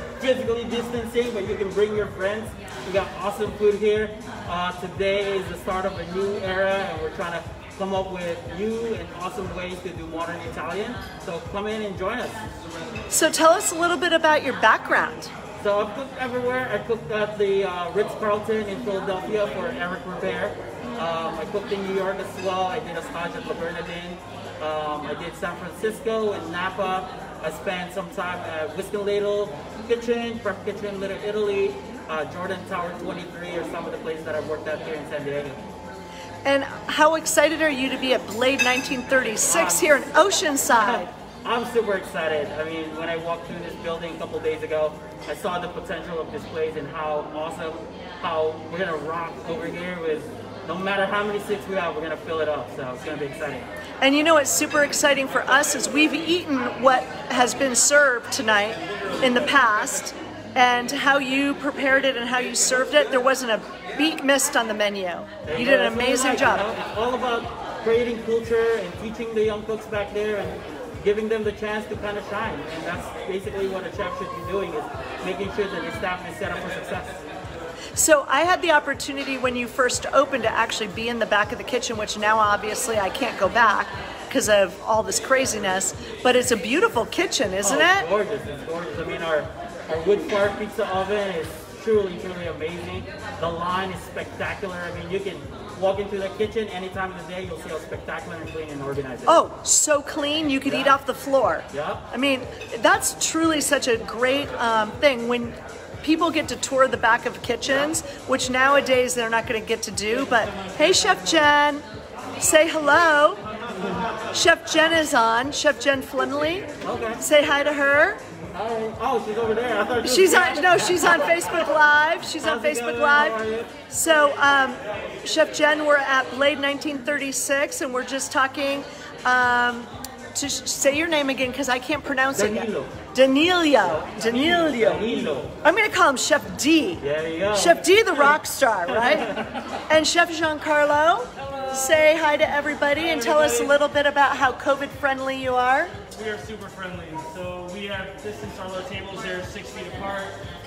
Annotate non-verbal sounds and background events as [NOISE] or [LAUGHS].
physically distancing, but you can bring your friends. We got awesome food here. Uh, today is the start of a new era, and we're trying to come up with new and awesome ways to do modern Italian. So come in and join us. So tell us a little bit about your background. So I've cooked everywhere. I cooked at the uh, Ritz-Carlton in Philadelphia for Eric Ripert. Um, I cooked in New York as well. I did a stage at Le Bernardin. Um, I did San Francisco and Napa. I spent some time at Whisknladle Kitchen, Prep Kitchen, Little Italy, uh, Jordan Tower 23 are some of the places that I've worked at here in San Diego. And how excited are you to be at Blade 1936 here in Oceanside? [LAUGHS] I'm super excited. I mean, when I walked through this building a couple days ago, I saw the potential of this place and how awesome, how we're gonna rock over here with no matter how many seats we have, we're gonna fill it up. So it's gonna be exciting. And you know what's super exciting for us is we've eaten what has been served tonight in the past and how you prepared it and how you served it. There wasn't a beat missed on the menu. You did an amazing job. It's all about creating culture and teaching the young folks back there and giving them the chance to kind of shine. And that's basically what a chef should be doing is making sure that his staff is set up for success. So I had the opportunity when you first opened to actually be in the back of the kitchen, which now obviously I can't go back because of all this craziness. But it's a beautiful kitchen, isn't oh, it? Gorgeous, it's gorgeous. I mean, our, our wood fire pizza oven is truly, truly amazing. The line is spectacular. I mean, you can walk into the kitchen any time of the day, you'll see how spectacular and clean and organized it is. Oh, so clean you could eat off the floor. Yeah. I mean, that's truly such a great um, thing when people get to tour the back of kitchens, which nowadays they're not going to get to do. But hey, Chef Jen, say hello. Chef Jen is on. Chef Jen Flimley. Okay. Say hi to her. Right. Oh, she's over there. I thought she was She's on. No, she's on Facebook Live. She's on Facebook going? How are you? Live. So, um, Chef Jen, we're at Blade 1936, and we're just talking. Um, to sh- say your name again because I can't pronounce Danilo. it. Danilo. Danilo. Danilo. I'm gonna call him Chef D. There you go. Chef D, the rock star, right? [LAUGHS] and Chef Giancarlo. Say hi to everybody and tell us a little bit about how COVID friendly you are. We are super friendly. So we have distance our little tables. They're six feet apart.